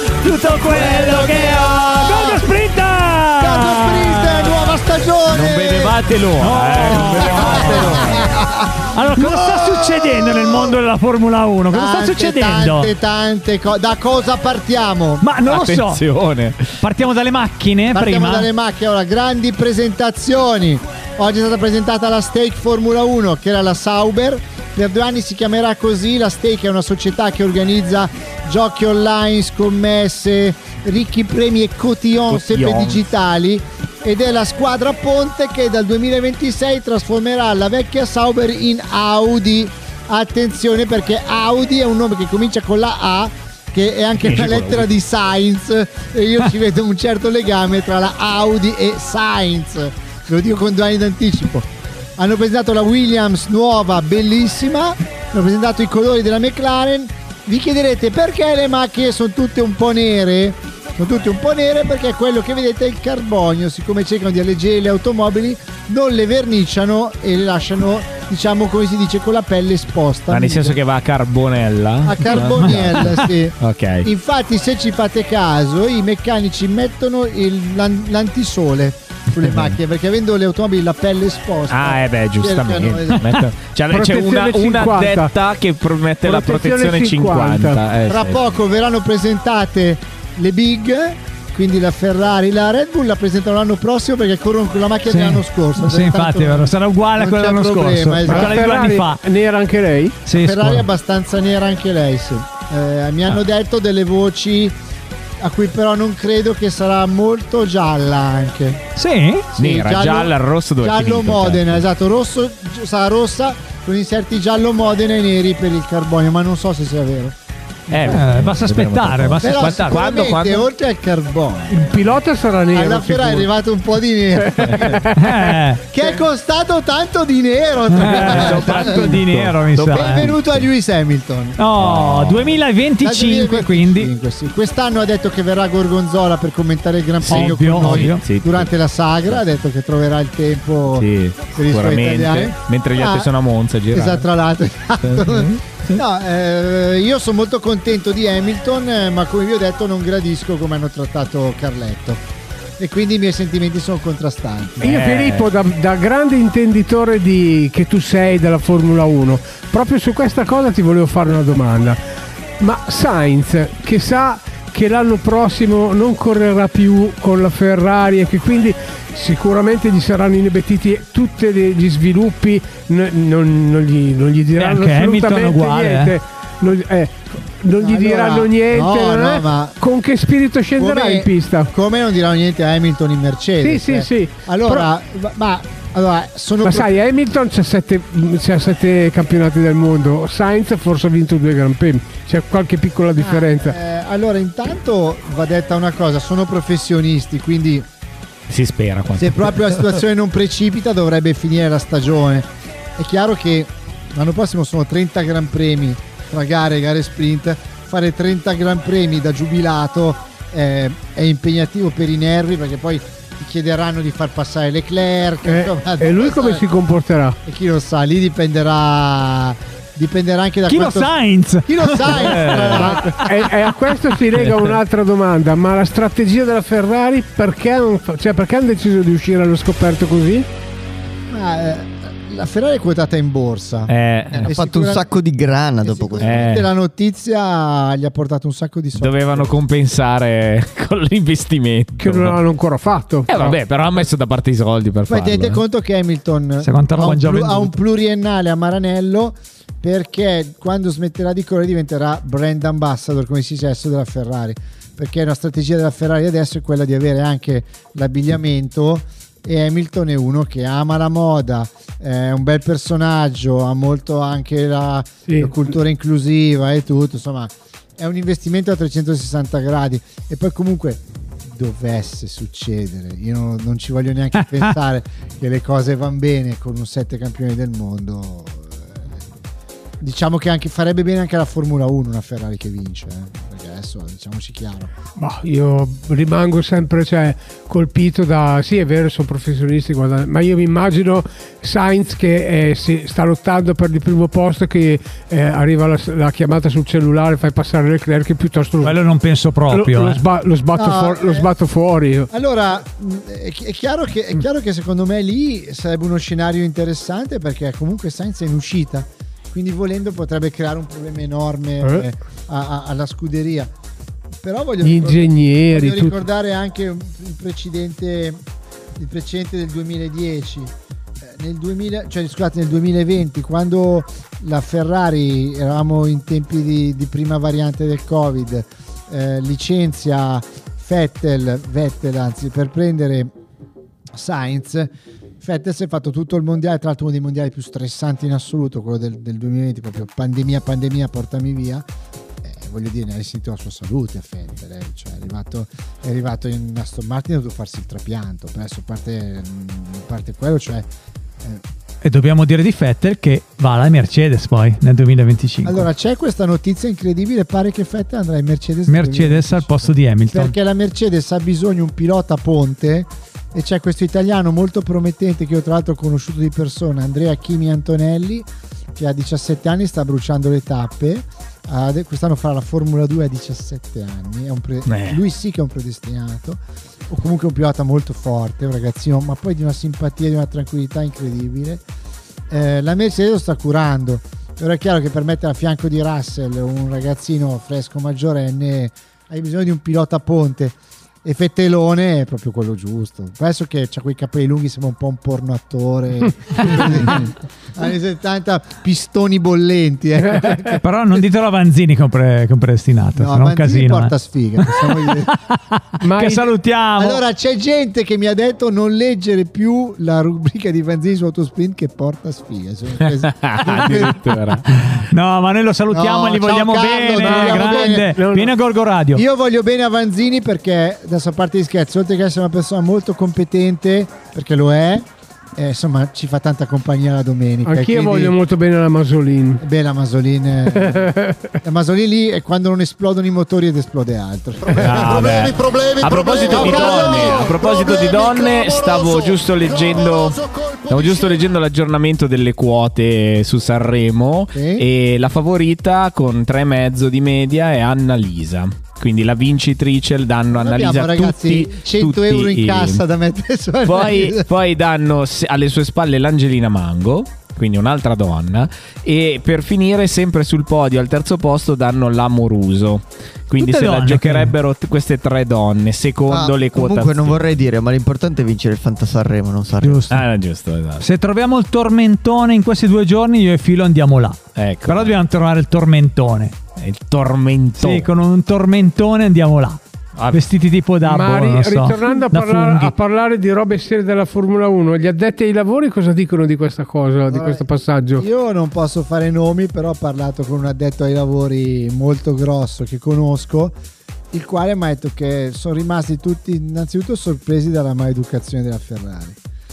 1! Tutto quello che ho! Gogo Sprinter! Carlo Sprint, nuova stagione! Non benevatelo. eh, non benevatelo. Allora, cosa sta succedendo nel mondo della Formula 1? Cosa Tante, sta succedendo? Tante, tante cose. Da cosa partiamo? Ma non lo so. Attenzione. Partiamo dalle macchine Partiamo prima. dalle macchine, ora grandi presentazioni. Oggi è stata presentata la Stake Formula 1, che era la Sauber. Per due anni si chiamerà così. La Stake è una società che organizza giochi online, scommesse, ricchi premi e cotillon sempre Cotillon. digitali. Ed è la squadra Ponte che dal 2026 trasformerà la vecchia Sauber in Audi. Attenzione perché Audi è un nome che comincia con la A, che è anche una lettera di Science. E io ci vedo un certo legame tra la Audi e Science. Ve lo dico con due anni d'anticipo. Hanno presentato la Williams nuova, bellissima. Hanno presentato i colori della McLaren. Vi chiederete perché le macchine sono tutte un po' nere? sono tutte un po' nere perché quello che vedete è il carbonio, siccome cercano di alleggerire le automobili, non le verniciano e le lasciano, diciamo come si dice, con la pelle esposta. Ma nel Quindi- senso che va a carbonella? a Carboniella, sì. ok. Infatti, se ci fate caso, i meccanici mettono il- l'an- l'antisole sulle macchine perché avendo le automobili la pelle esposta. Ah, eh beh, giustamente. cercano- Metto- Cioè, c'è una, una detta che promette la protezione 50. eh, Tra sì. poco verranno presentate le big. Quindi la Ferrari, la Red Bull la presentano l'anno prossimo perché corrono con la macchina Sì. dell'anno scorso. Sì, infatti, vero, sarà uguale a non quella c'è dell'anno problema, scorso. Ma esatto. quella di due anni fa. Nera anche lei? Ferrari Sì, è scuola. Ah. abbastanza nera anche lei, sì. Eh, mi hanno detto delle voci a cui però non credo che sarà molto gialla anche. Sì? Nera, gialla, il rosso dove certo. è Giallo finito, Modena, esatto, rosso gi- sarà rossa con inserti giallo Modena e neri per il carbonio, ma non so se sia vero. Eh, Eh, basta vedremo aspettare, dopo. basta Però aspettare. sicuramente oltre al carbonio, Il pilota sarà nero. alla Ferrari è sicuro. arrivato un po' di nero, Eh, che è costato tanto di nero. eh, tanto di nero, mi sa. eh. Benvenuto a Lewis Hamilton. No, 2025 quindi. Sì, Quest'anno ha detto che verrà Gorgonzola per commentare il Gran Sì, Premio ovvio, con noi ovvio. Sì. durante la sagra. Ha detto che troverà il tempo Sì, per i suoi sicuramente. italiani. Mentre gli altri Ah, sono a Monza a girare. Esatto, tra l'altro. No, eh, io sono molto contento di Hamilton, eh, ma come vi ho detto non gradisco come hanno trattato Carletto. E quindi i miei sentimenti sono contrastanti. Io Eh. Filippo, da, da grande intenditore di, che tu sei della Formula 1, proprio su questa cosa ti volevo fare una domanda. Ma Sainz, che sa che l'anno prossimo non correrà più con la Ferrari e che quindi sicuramente gli saranno inebetiti tutti le- gli sviluppi, n- non, non gli, non gli diranno anche Hamilton assolutamente uguale, niente. Non, eh, non gli Allora, diranno niente, no, non no, è? ma- con che spirito scenderà in pista? Come non diranno niente a Hamilton in Mercedes. Sì, sì, eh. sì. Allora, ma- ma allora, sono Ma pro- sai, eh. Hamilton c'ha sette, c'ha sette campionati del mondo, Sainz forse ha vinto due Gran Premi, c'è qualche piccola differenza. Eh, allora, intanto va detta una cosa: sono professionisti, quindi Si spera. quanto- se proprio la situazione non precipita, dovrebbe finire la stagione. È chiaro che l'anno prossimo sono 30 Gran Premi tra gare e gare sprint. Fare 30 Gran Premi da giubilato eh, è impegnativo per i nervi perché poi ti chiederanno di far passare Leclerc. Eh, insomma, e lui come si passare- comporterà? E chi lo sa, lì dipenderà, dipenderà anche da Chi lo quanto- Sainz? Chi lo sa? eh, tra l'altro. e, e Eh, a questo si lega un'altra domanda, ma la strategia della Ferrari perché, non fa- cioè, perché hanno deciso di uscire allo scoperto così? Ma, eh, la Ferrari è quotata in borsa. Eh, Ha E fatto un sicura- sacco di grana dopo questo. sicuramente Eh. La notizia gli ha portato un sacco di soldi. dovevano compensare con l'investimento. Che non l'hanno ancora fatto. Eh vabbè, però ha messo da parte i soldi per Poi farlo. tenete eh. conto che Hamilton Se quanto ha un, l'avevano già plu- ha venduto. un pluriennale a Maranello perché quando smetterà di correre diventerà brand ambassador, come si dice adesso, della Ferrari. Perché la strategia della Ferrari adesso è quella di avere anche l'abbigliamento e Hamilton è uno che ama la moda, è un bel personaggio, ha molto anche la, Sì. la cultura inclusiva e tutto, insomma è un investimento a 360 gradi e poi comunque dovesse succedere, io non, non ci voglio neanche pensare che le cose vanno bene con un sette campioni del mondo. eh, Diciamo che anche, farebbe bene anche alla Formula 1 una Ferrari che vince, eh, perché adesso diciamoci chiaro. Boh, io rimango sempre cioè, colpito da. Sì, è vero, sono professionisti, guarda, ma io mi immagino Sainz che eh, si sta lottando per il primo posto, che eh, arriva la, la chiamata sul cellulare, fai passare Leclerc, e piuttosto lo, Quello non penso proprio. lo- lo eh. sba- lo sbatto, No, fuor- eh. lo sbatto fuori. io. Allora, mh, è chi- è chiaro, che, è chiaro che secondo me lì sarebbe uno scenario interessante perché comunque Sainz è in uscita, quindi volendo potrebbe creare un problema enorme Eh. eh, a- a- alla scuderia. Però voglio, Gli ricor- ingegneri, voglio tutti. ricordare anche un- il precedente, il precedente del 2010. Eh, Nel, 2000 cioè, scusate, nel 2020 quando la Ferrari eravamo in tempi di, di prima variante del Covid eh, licenzia Vettel, Vettel anzi per prendere Sainz Vettel si è fatto tutto il mondiale tra l'altro uno dei mondiali più stressanti in assoluto quello del, del 2020 proprio pandemia pandemia portami via Eh, voglio dire ne ha risentito la sua salute Vettel eh, cioè, è, arrivato, è arrivato in mm, Aston Martin e ha dovuto farsi il trapianto però adesso a parte, mh, a parte quello cioè eh, E dobbiamo dire di Vettel che va alla Mercedes poi nel 2025. Allora c'è questa notizia incredibile, pare che Fetta andrà in Mercedes. Mercedes al posto di Hamilton. Perché la Mercedes ha bisogno di un pilota ponte e c'è questo italiano molto promettente che io tra l'altro ho conosciuto di persona, Andrea Chimi Antonelli, che ha 17 anni e sta bruciando le tappe. Ah, de- quest'anno farà la Formula 2 a 17 anni, è un pre- Eh. lui sì che è un predestinato, o comunque un pilota molto forte, un ragazzino, ma poi di una simpatia, di una tranquillità incredibile. Eh, la Mercedes lo sta curando, però è chiaro che per mettere a fianco di Russell un ragazzino fresco maggiorenne hai bisogno di un pilota ponte e Fettelone è proprio quello giusto. Adesso che ha quei capelli lunghi sembra un po' un porno attore. anni 70 pistoni bollenti. Eh. Però non ditelo a Vanzini che è un pre- che è un predestinato, No, sennò è Manzini un casino. porta eh. sfiga, possiamo dire. che salutiamo. Allora c'è gente che mi ha detto non leggere più la rubrica di Vanzini su Autosprint che porta sfiga. Sono presi- Addirittura. No, ma noi lo No, salutiamo e li ciao vogliamo Carlo, bene. ti vogliamo bene. grande. No, no. Vieni a Gorgo Radio. Io voglio bene a Vanzini perché, adesso a parte di scherzi, oltre che essere una persona molto competente, perché lo è, eh, insomma ci fa tanta compagnia la domenica. Anch'io quindi- voglio molto bene la Masolin. Beh, la Masolin, eh, la Masolin lì è quando non esplodono i motori ed esplode altro. problemi, problemi, Ah, a proposito di problemi. donne, a proposito di donne, stavo giusto leggendo stavo giusto leggendo l'aggiornamento delle quote su Sanremo e la favorita con 3,5 di media è Annalisa. Quindi la vincitrice danno Annalisa Abbiamo ragazzi tutti 100 tutti euro in i- cassa da mettere su poi, poi danno se- alle sue spalle l'Angelina Mango, quindi un'altra donna, e per finire sempre sul podio al terzo posto danno l'Amoruso. Quindi Tutte se la donne, giocherebbero t- queste tre donne secondo Ah, le quote. Comunque non vorrei dire, ma l'importante è vincere il Fanta Sanremo, non Sanremo. Giusto. Ah, era giusto, esatto. Se troviamo il tormentone in questi due giorni, io e Filo andiamo là. Ecco. Però dobbiamo trovare il tormentone. Il tormentone. Ah. Sì, con un tormentone andiamo là. Vestiti tipo da Ma boh, ri- non so, ritornando a da parlare, funghi. a parlare di robe serie della Formula 1, gli addetti ai lavori cosa dicono di questa cosa, di Allora, questo passaggio? Io non posso fare nomi, però ho parlato con un addetto ai lavori molto grosso che conosco, il quale mi ha detto che sono rimasti tutti innanzitutto sorpresi dalla maleducazione della Ferrari,